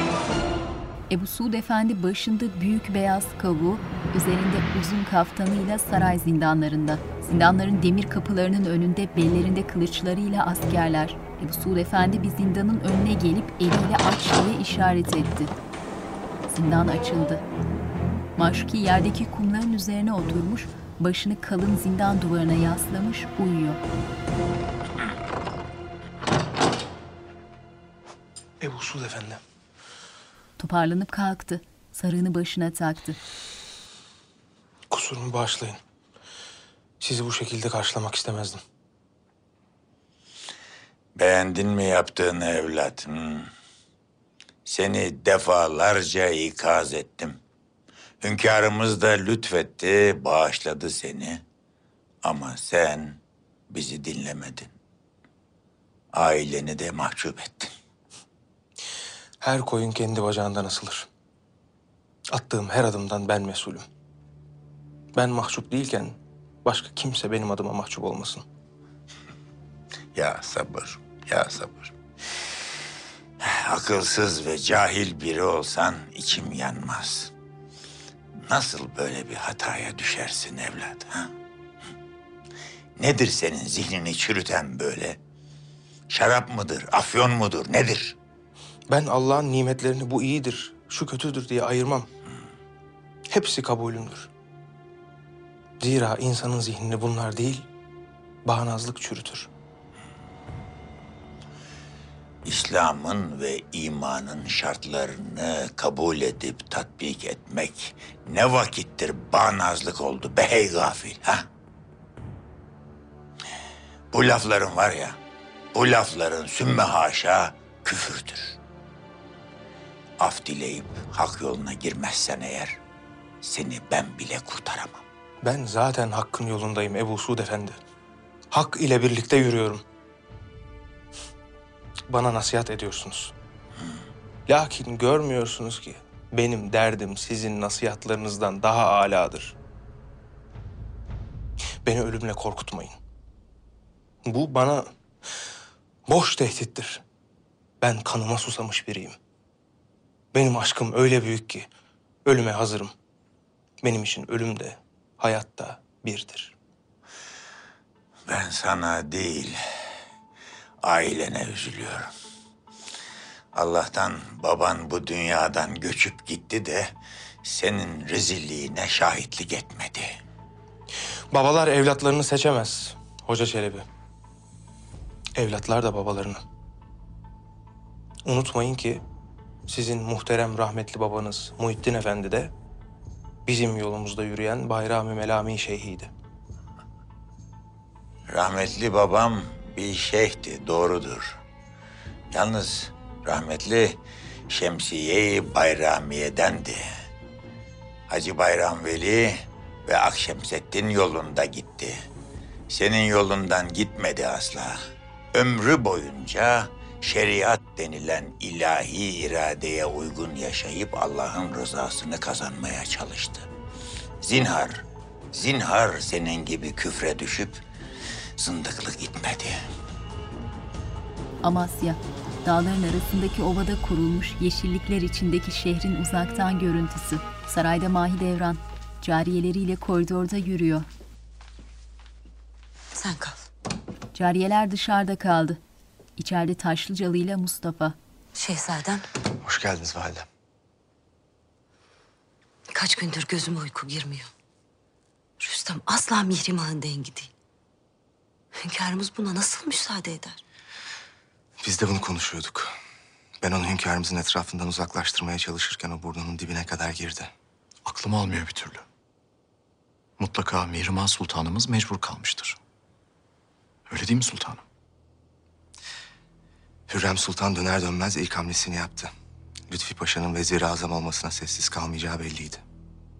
Ebu Suud Efendi başında büyük beyaz kavuğu, üzerinde uzun kaftanıyla saray zindanlarında. Zindanların demir kapılarının önünde bellerinde kılıçlarıyla askerler. Ebu Suud Efendi bir zindanın önüne gelip eliyle aç işaret etti. Zindan açıldı. Maşuki yerdeki kumların üzerine oturmuş, başını kalın zindan duvarına yaslamış uyuyor. Ebu Suud Efendi. Toparlanıp kalktı. Sarığını başına taktı. Kusurumu bağışlayın. Sizi bu şekilde karşılamak istemezdim. Beğendin mi yaptığını evlat? hmm? Seni defalarca ikaz ettim. Hünkârımız da lütfetti, bağışladı seni. Ama sen bizi dinlemedin. Aileni de mahcup ettin. Her koyun kendi bacağından asılır. Attığım her adımdan ben mesulüm. Ben mahcup değilken başka kimse benim adıma mahcup olmasın. Ya sabır, ya sabır. Akılsız ve cahil biri olsan içim yanmaz. Nasıl böyle bir hataya düşersin evlat? Ha? Nedir senin zihnini çürüten böyle? Şarap mıdır, afyon mudur, nedir? Ben Allah'ın nimetlerini bu iyidir, şu kötüdür diye ayırmam. Hepsi kabulümdür. Zira insanın zihnini bunlar değil, bağnazlık çürütür. İslam'ın ve imanın şartlarını kabul edip tatbik etmek ne vakittir bağnazlık oldu be hey gafil ha? Bu lafların var ya, bu lafların sümme haşa küfürdür. Af dileyip hak yoluna girmezsen eğer seni ben bile kurtaramam. Ben zaten hakkın yolundayım Ebu Suud Efendi. Hak ile birlikte yürüyorum. Bana nasihat ediyorsunuz. Lakin görmüyorsunuz ki benim derdim sizin nasihatlarınızdan daha âladır. Beni ölümle korkutmayın. Bu bana Boş tehdittir. Ben kanıma susamış biriyim. Benim aşkım öyle büyük ki ölüme hazırım. Benim için ölüm de hayat da birdir. Ben sana değil, ailene üzülüyorum. Allah'tan baban bu dünyadan göçüp gitti de senin rezilliğine şahitlik etmedi. Babalar evlatlarını seçemez Hoca Çelebi. Evlatlar da babalarını. Unutmayın ki sizin muhterem rahmetli babanız Muhittin Efendi de bizim yolumuzda yürüyen Bayrami Melami Şeyhiydi. Rahmetli babam bir şeyhti, doğrudur. Yalnız rahmetli Şemsiye-i Bayramiye'dendi. Hacı Bayram Veli ve Akşemseddin yolunda gitti. Senin yolundan gitmedi asla. Ömrü boyunca şeriat denilen ilahi iradeye uygun yaşayıp Allah'ın rızasını kazanmaya çalıştı. Zinhar, zinhar senin gibi küfre düşüp zındıklık itmedi. Amasya, dağların arasındaki ovada kurulmuş yeşillikler içindeki şehrin uzaktan görüntüsü. Sarayda Mahidevran, cariyeleriyle koridorda yürüyor. Sen kal. Cariyeler dışarıda kaldı. İçeride Taşlıcalı ile Mustafa. Şehzadem Hoş geldiniz validem. kaç gündür gözüme uyku girmiyor. Rüstem asla Mihrimah'ın dengi değil. Hünkârımız buna nasıl müsaade eder? Biz de bunu konuşuyorduk. Ben onu hünkârımızın etrafından uzaklaştırmaya çalışırken o burnunun dibine kadar girdi. Aklım almıyor bir türlü. Mutlaka Mihrimah Sultanımız mecbur kalmıştır. Öyle değil mi sultanım? Hürrem Sultan döner dönmez ilk hamlesini yaptı. Lütfi Paşa'nın vezir-i azam olmasına sessiz kalmayacağı belliydi.